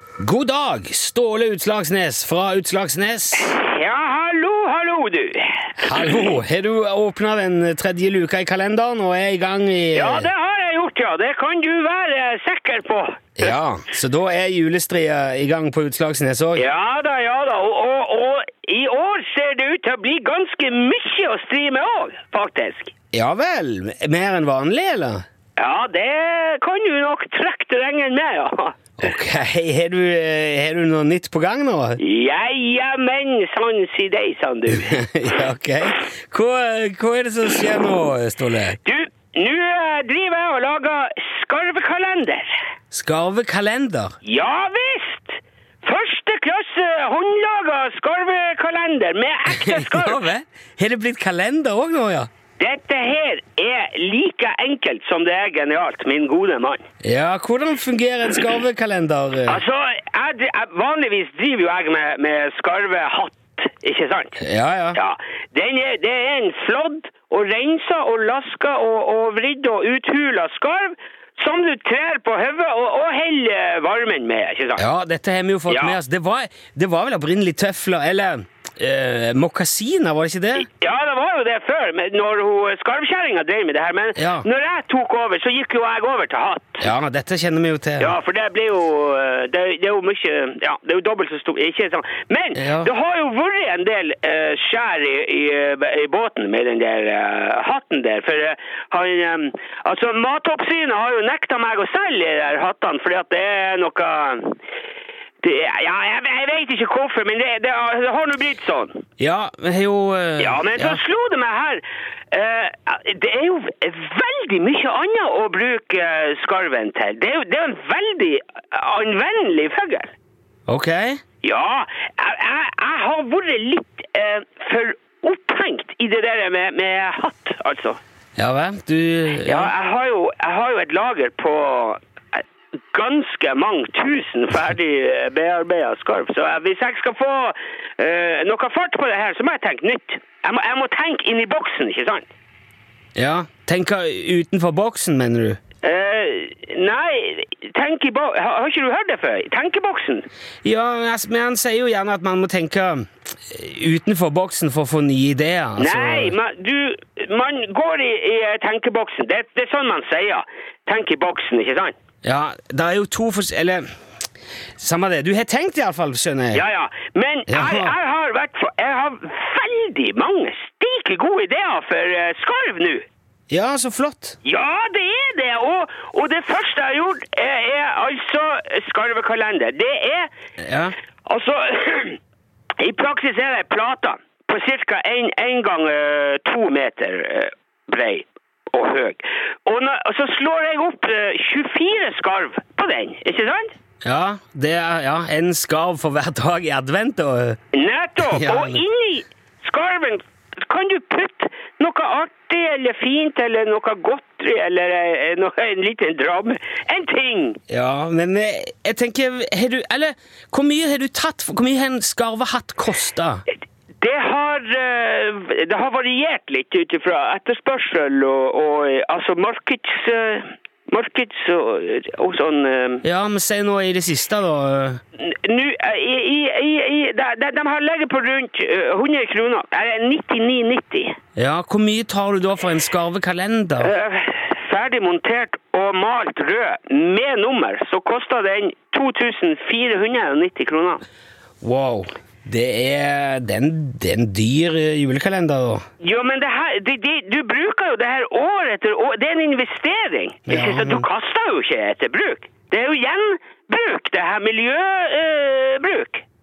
God dag, Ståle Utslagsnes fra Utslagsnes. Ja, hallo, hallo, du. Hallo, har du åpna den tredje luka i kalenderen og er i gang i Ja, det har jeg gjort, ja. Det kan du være sikker på. Ja, så da er julestria i gang på Utslagsnes òg. Ja da, ja da. Og, og, og i år ser det ut til å bli ganske mye å stri med òg, faktisk. Ja vel, mer enn vanlig, eller? Ja, det kan du nok trekke terrengen med, ja. Ok, har du, eh, har du noe nytt på gang nå? Jajamän, sann si deg, sann du. ja, ok. Hva, hva er det som skjer nå, Ståle? Du, nå eh, driver jeg og lager skarvekalender. Skarvekalender? Ja visst! Første klasse håndlaga skarvekalender med ekte Ja skarv. vel. Har det blitt kalender òg nå, ja? Dette her er like enkelt som det er genialt, min gode mann. Ja, hvordan fungerer en skarvekalender? eh? Altså, jeg, dri- jeg, vanligvis driver jo jeg med, med skarvehatt, ikke sant? Ja, ja. Ja, den er, det er en flådd og rensa og laska og, og vridd og uthula skarv som du trer på hodet og, og holder varmen med, ikke sant? Ja, dette har vi jo fått Ja. med oss. Det var, det var vel opprinnelig tøfler, eller eh, mokkasiner, var det ikke det? Ja, det var jo det før, men når hun skarvkjerringa drev med det her. Men Ja. når jeg tok over, så gikk jo jeg over til hatt. Ja, dette kjenner vi jo til. Ja, for det blir jo eh, Det, det er jo mye Ja, det er jo dobbelt så stor ikke sånn. Men Ja. det har jo vært en del eh, skjær i, i, eh, i båten med den der eh, hatten der. For eh, han eh, Altså, Matoppsynet har jo nekta meg å selge de der hattene fordi at det er noe det, ja, jeg, jeg vet ikke hvorfor, men det, det, har- det har nå blitt sånn. Ja, vi har jo eh, Ja, men så ja. slo det meg her eh, Det er jo veldig mye annet å bruke eh, skarven til. Det er jo det er jo en veldig anvendelig fugl. Ok. Ja, jeg, jeg, jeg har vært litt eh, for opphengt i det der med, med hatt, altså. Ja vel, du Ja, jeg har jo, jeg har jo et lager på eh, ganske mange tusen ferdig eh, bearbeidet skarv. Så eh, hvis jeg skal få eh, noe fart på det her, så må jeg tenke nytt. Jeg må, jeg må tenke inn i boksen, ikke sant? ja. Tenker utenfor boksen, mener du? Eh, nei, tenkeboksen har, har ikke du hørt det før? Tenkeboksen? Ja, altså, men han sier jo gjerne at man må tenke eh, utenfor boksen for å få nye ideer. Altså. Nei, man, du, man går i, i eh, tenkeboksen. Det, det er sånn man sier. Tenkeboksen, ikke sant? Ja, det er jo to fors... Eller samme det. Du har tenkt iallfall, skjønner jeg. Ja, ja. Men Ja. Jeg, jeg har vært for, Jeg har veldig mange stike gode ideer for eh, skarv nå. ja så flott. Ja, det er det! Og, og det første jeg har gjort, er, er altså skarvekalender. Det er Ja. Altså, i praksis er det plata på ca. 1 gang eh, to meter eh, brei og høy. Og, nå- og så slår jeg opp eh, 24 skarv på den, ikke sant? Ja, det er ja, en skarv for hver dag i advent. Og, Nettopp! Ja. Og inni skarven kan du putte noe artig eller fint eller noe godteri eller eh, noe, en liten dram. En ting! ja, men eh, jeg tenker har du, Eller hvor mye har du tatt? for- Hvor mye har en skarvehatt kosta? Det har, eh, det har variert litt ut ifra etterspørsel og, og eh, altså markeds... eh, Markeds og, og sånn eh, Ja, men si nå i det siste, da. Nå eh, i, i, i, i- de, de, de har ligget på rundt eh, 100 kroner. Eller 99,90. Ja, Hvor mye tar du da for en skarvekalender? Eh, Ferdig montert og malt rød med nummer, så koster den 2490 kroner. Wow. Det er, det er en- det er en dyr eh, julekalender, da. Jo, men det her, de, de, du bruker jo det her år etter år. Det er en investering. Ikke Ja, sant? Du men- kaster jo ikke etter bruk. Det er jo gjenbruk, det her miljøbruk.